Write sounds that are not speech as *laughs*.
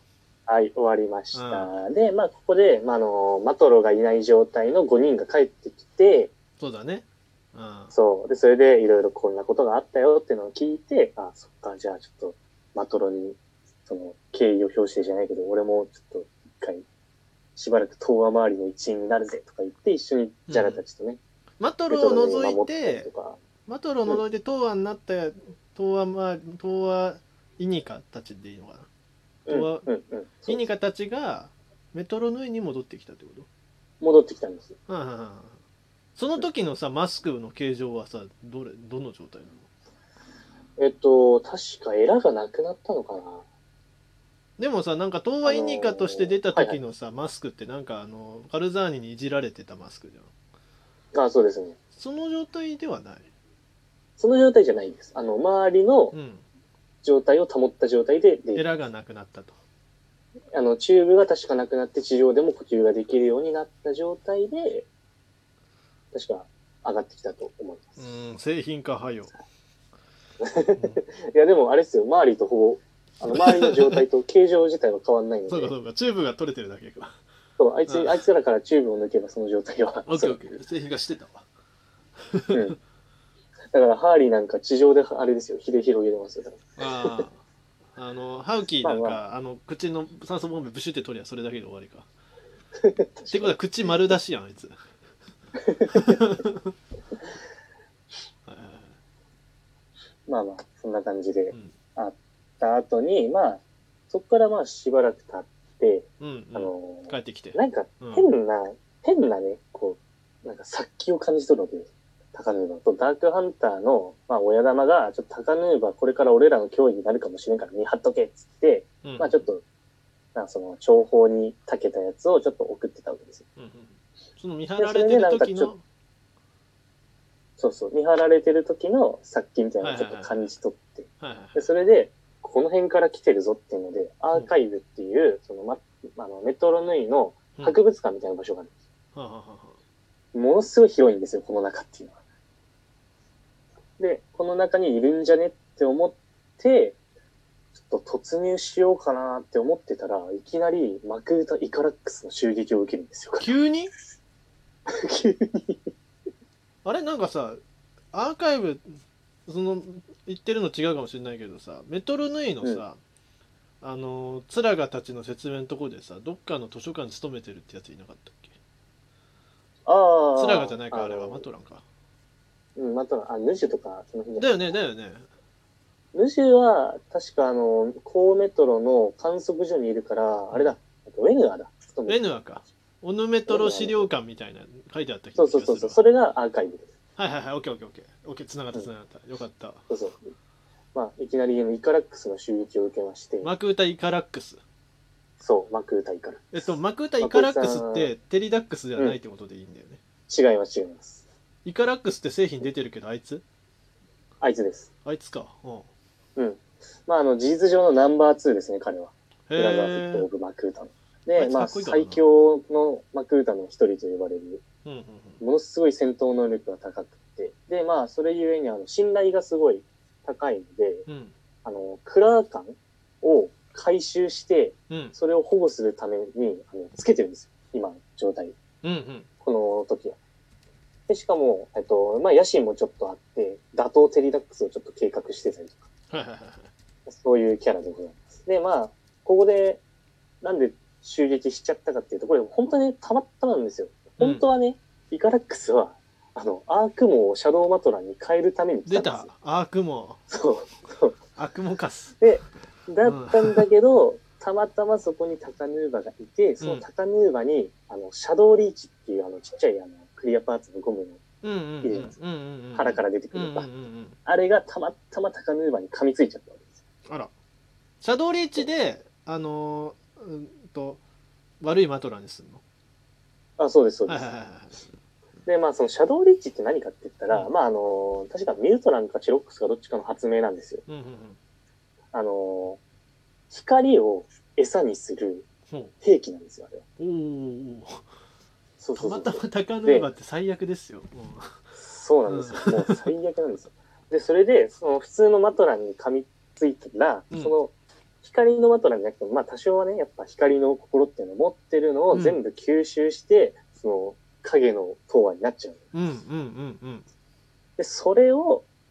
はい、終わりました。で、まあ、ここで、まあ、あの、マトロがいない状態の5人が帰ってきて、そうだね。うん。そう。で、それで、いろいろこんなことがあったよっていうのを聞いて、あ、そっか、じゃあちょっと、マトロに、その、敬意を表してじゃないけど、俺もちょっと、一回、しばらく東亜周りの一員になるぜとか言って、一緒にジャラたちとね、マトメロをに除い守ったりてと、か、マトロを除いて東亜になった、東亜、まあ、東亜イニカたちでいいのかな。うん、うんとは、うん。イニカたちがメトロヌイに戻ってきたってこと戻ってきたんです。はいはいはいその時のさマスクの形状はさどれどの状態なのえっと、確かエラがなくなったのかなでもさなんか東亜イニカとして出た時のさ、マスクってなんかあのカルザーニにいじられてたマスクじゃんあ、そうですね。その状態ではないその状態じゃないです。あの、周りのうん状態を保った状態で、でエラがなくなったとあの、チューブが確かなくなって地上でも呼吸ができるようになった状態で、確か上がってきたと思いまうす。いーん製品化はよ、 *laughs* や、でもあれですよ、周りとほぼ、*laughs* あの、周りの状態と形状自体は変わんないのそうかで、そうかチューブが取れてるだけかそう、あいつ、うんあいつらからチューブを抜けばその状態は。オッケそーうオッケー製品化してたわうん。だから、ハーリーなんか地上で、あれですよ、ひで広げれますよ。あああのハウキーなんか、まああの口の酸素ボンベブシュって取りゃそれだけで終わりか確かってことは口丸出しやんあ *laughs* いつはいはいはいまあまあ、そんな感じでうんあった後に、まあ、そこからまあしばらく経って、うん、あうん、のー帰ってきてなんかうん変な、変なね、こう、なんか殺気を感じ取るわけです。高ヌーバとダークハンターの、まあ、親玉が、ちょっと高ヌーバこれから俺らの脅威になるかもしれんから見張っとけっつって、うんまあちょっと、なんかその、情報に長けたやつをちょっと送ってたわけですよ。うんうんその見張られてる時でそれでなんのそうそう、見張られてる時の殺気みたいなのをちょっとはいはいはい感じ取って、はいはいで、それで、この辺から来てるぞっていうので、アーカイブっていう、その、ま、あの、メトロヌイのうん博物館みたいな場所がある。はあはあはものすごい広いんですよ、この中っていうのは。で、この中にいるんじゃねって思って、ちょっと突入しようかなって思ってたら、いきなりマクータ・イカラックスの襲撃を受けるんですよあ。急に急にあれなんかさアーカイブその言ってるの違うかもしれないけどさメトロヌイのさ、あのツラガたちの説明のとこでさどっかの図書館に勤めてるってやついなかったっけああ。ツラガじゃないかあれはのマトランかうん、マトラン。あ、ヌジュとか、その辺だで。よねだよねヌジュは、確かあの、高メトロの観測所にいるから、あれだ、ウェヌアだ。勤めベてヌアかオヌメトロ資料館みたいな書いてあった気そがうすそるうそうそう。わそれがアーカイブです。はいはいはい、オッケーオッケーオッケー。オッケー、繋がった繋がった。よかった。そうそう。まあ、いきなりあのイカラックスの襲撃を受けまして。マクウタイカラックス。そう、マクータイから。えっと、マクウタイカラックスってテリダックスではないってことでいいんだよね。違います、違います。イカラックスって製品出てるけど、あいつあいつです。あいつか。うん。うん。まあ、あの、事実上のナンバー2ですね、彼は。ブラザーズ・へオえ。ブ・マクータの。あで、いつまかあ、っこいいからな最強のマクータの一人と呼ばれる、うんうんうん。ものすごい戦闘能力が高くて、で、まあ、それゆえに、あの、信頼がすごい高いので、うん。あの、クラー感を回収して、うん。それを保護するために、あの、つけてるんですよ。今の状態。うんうん。この時は。で、しかも、えっと、まあ、野心もちょっとあって、打倒テリダックスをちょっと計画してたりとはか、いはいはいはい。そういうキャラでございます。で、まあ、ここで、なんで襲撃しちゃったかっていうと、これ本当にたまったまなんですよ。本当はね、イカラックスは、あの、アークモをシャドウマトラに変えるために来出たんたで。悪魔。すよ。そう。悪魔カス。そう。だったんだけど、たまたまそこにタカヌーバがいて、そのタカヌーバに、あの、シャドウリーチっていう、あの、ちっちゃい、あの、クリアパーツのゴムのうんうんうん。うんうんうん。。腹からら出てくうんる、うんうんうん。あれがたまたま高ヌーバに噛みついちゃったわけですよ。あら。シャドウリーチで、あのー、うんと、悪いマトラにすんの。あ、そうです、そうはでいす。はいはいはい。で、まあ、そのシャドウリッチって何かって言ったら、うんまあ、あのー、確かミュートランかチロックスかどっちかの発明なんですよ。うんうんうん。あのー、光を餌にするほう。兵器なんですよ、あれは。おーおーそうたそうそまう。たま高野馬って最悪ですよ、そうなんですよ。もう最悪なんですよ。で、それで、その普通のマトランに噛みついたら、うんその光のマトラじゃなくても、まあ多少はね、やっぱ光の心っていうのを持ってるのを全部吸収して、その影の東亜になっちゃう。うんうんうんうんで、それを、